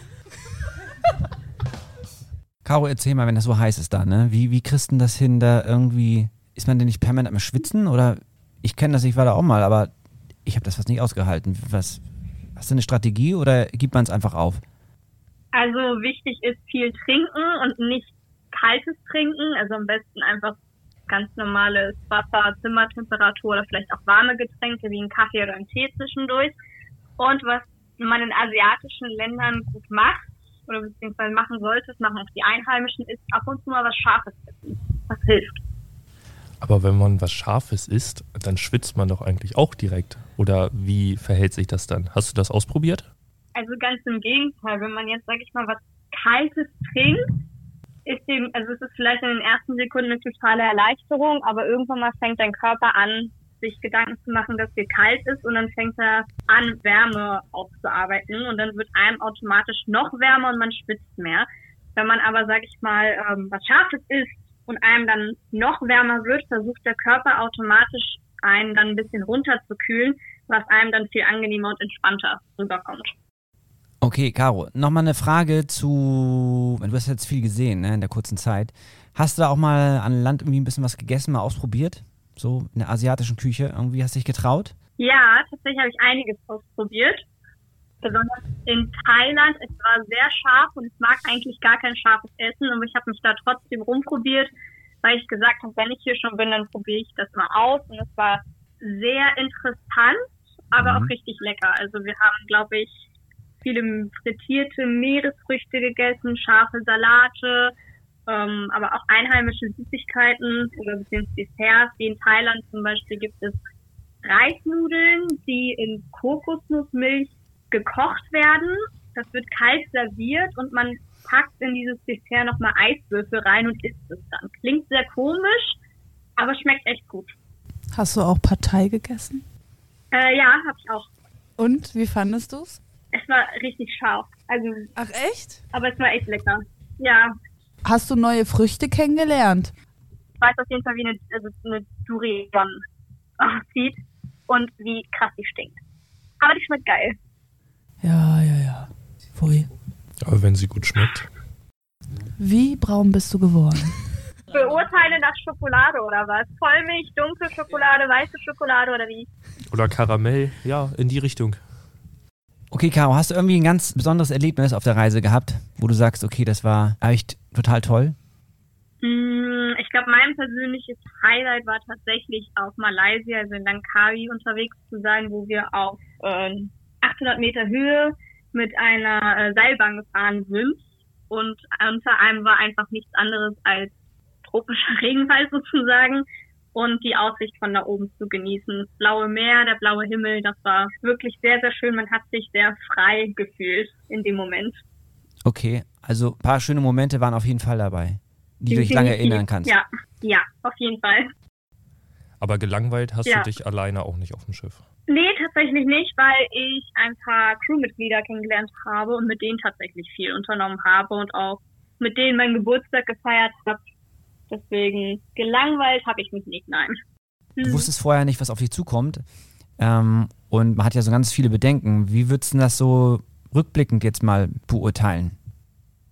Caro, erzähl mal, wenn das so heiß ist da, ne? Wie, wie kriegst du das hin, da irgendwie, ist man denn nicht permanent am Schwitzen? Oder, ich kenne das, ich war da auch mal, aber ich habe das fast nicht ausgehalten. Was, hast du eine Strategie oder gibt man es einfach auf? Also wichtig ist viel trinken und nicht kaltes Trinken. Also am besten einfach ganz normales Wasser, Zimmertemperatur oder vielleicht auch warme Getränke wie einen Kaffee oder einen Tee zwischendurch. Und was man in asiatischen Ländern gut macht oder beziehungsweise machen sollte, das machen auch die Einheimischen, ist ab und zu mal was Scharfes essen. Das hilft. Aber wenn man was Scharfes isst, dann schwitzt man doch eigentlich auch direkt. Oder wie verhält sich das dann? Hast du das ausprobiert? Also ganz im Gegenteil. Wenn man jetzt, sag ich mal, was Kaltes trinkt, ist dem, also es ist vielleicht in den ersten Sekunden eine totale Erleichterung, aber irgendwann mal fängt dein Körper an, sich Gedanken zu machen, dass dir kalt ist und dann fängt er an, Wärme aufzuarbeiten und dann wird einem automatisch noch wärmer und man schwitzt mehr. Wenn man aber, sag ich mal, ähm, was Scharfes isst und einem dann noch wärmer wird, versucht der Körper automatisch einen dann ein bisschen runterzukühlen, was einem dann viel angenehmer und entspannter rüberkommt. Okay, Caro, nochmal eine Frage zu, du hast jetzt viel gesehen ne, in der kurzen Zeit. Hast du da auch mal an Land irgendwie ein bisschen was gegessen, mal ausprobiert? So in der asiatischen Küche, irgendwie hast du dich getraut? Ja, tatsächlich habe ich einiges ausprobiert. besonders in Thailand. Es war sehr scharf und ich mag eigentlich gar kein scharfes Essen, aber ich habe mich da trotzdem rumprobiert, weil ich gesagt habe, wenn ich hier schon bin, dann probiere ich das mal aus. Und es war sehr interessant, aber Mhm. auch richtig lecker. Also wir haben, glaube ich, viele frittierte Meeresfrüchte gegessen, scharfe Salate, ähm, aber auch einheimische Süßigkeiten oder beziehungsweise Desserts. Wie in Thailand zum Beispiel gibt es Reisnudeln, die in Kokosnussmilch gekocht werden. Das wird kalt serviert und man packt in dieses Dessert nochmal Eiswürfel rein und isst es dann. Klingt sehr komisch, aber schmeckt echt gut. Hast du auch Partei gegessen? Äh, ja, habe ich auch. Und wie fandest du's? Es war richtig scharf. Also, Ach echt? aber es war echt lecker. Ja, Hast du neue Früchte kennengelernt? ich weiß auf jeden Fall, wie eine, also eine Durian aussieht und wie krass die stinkt. Aber die schmeckt geil. Ja, ja, ja. Pfui. Aber wenn sie gut schmeckt. Wie braun bist du geworden? Beurteile nach Schokolade oder was? Vollmilch, dunkle Schokolade, weiße Schokolade oder wie? Oder Karamell, ja, in die Richtung. Okay, Caro, hast du irgendwie ein ganz besonderes Erlebnis auf der Reise gehabt, wo du sagst, okay, das war echt total toll? Mm, Ich glaube, mein persönliches Highlight war tatsächlich auf Malaysia, also in Langkawi unterwegs zu sein, wo wir auf äh, 800 Meter Höhe mit einer äh, Seilbahn gefahren sind. Und unter einem war einfach nichts anderes als tropischer Regenwald sozusagen und die Aussicht von da oben zu genießen. Das blaue Meer, der blaue Himmel, das war wirklich sehr, sehr schön. Man hat sich sehr frei gefühlt in dem Moment. Okay, also ein paar schöne Momente waren auf jeden Fall dabei, die du dich lange Definitiv. erinnern kannst. Ja, ja, auf jeden Fall. Aber gelangweilt hast Ja. du dich alleine auch nicht auf dem Schiff. Nee, tatsächlich nicht, weil ich ein paar Crewmitglieder kennengelernt habe und mit denen tatsächlich viel unternommen habe und auch mit denen meinen Geburtstag gefeiert habe. Deswegen gelangweilt habe ich mich nicht, nein. Du Hm. wusstest vorher nicht, was auf dich zukommt. Ähm, und man hat ja so ganz viele Bedenken. Wie würdest du das so rückblickend jetzt mal beurteilen?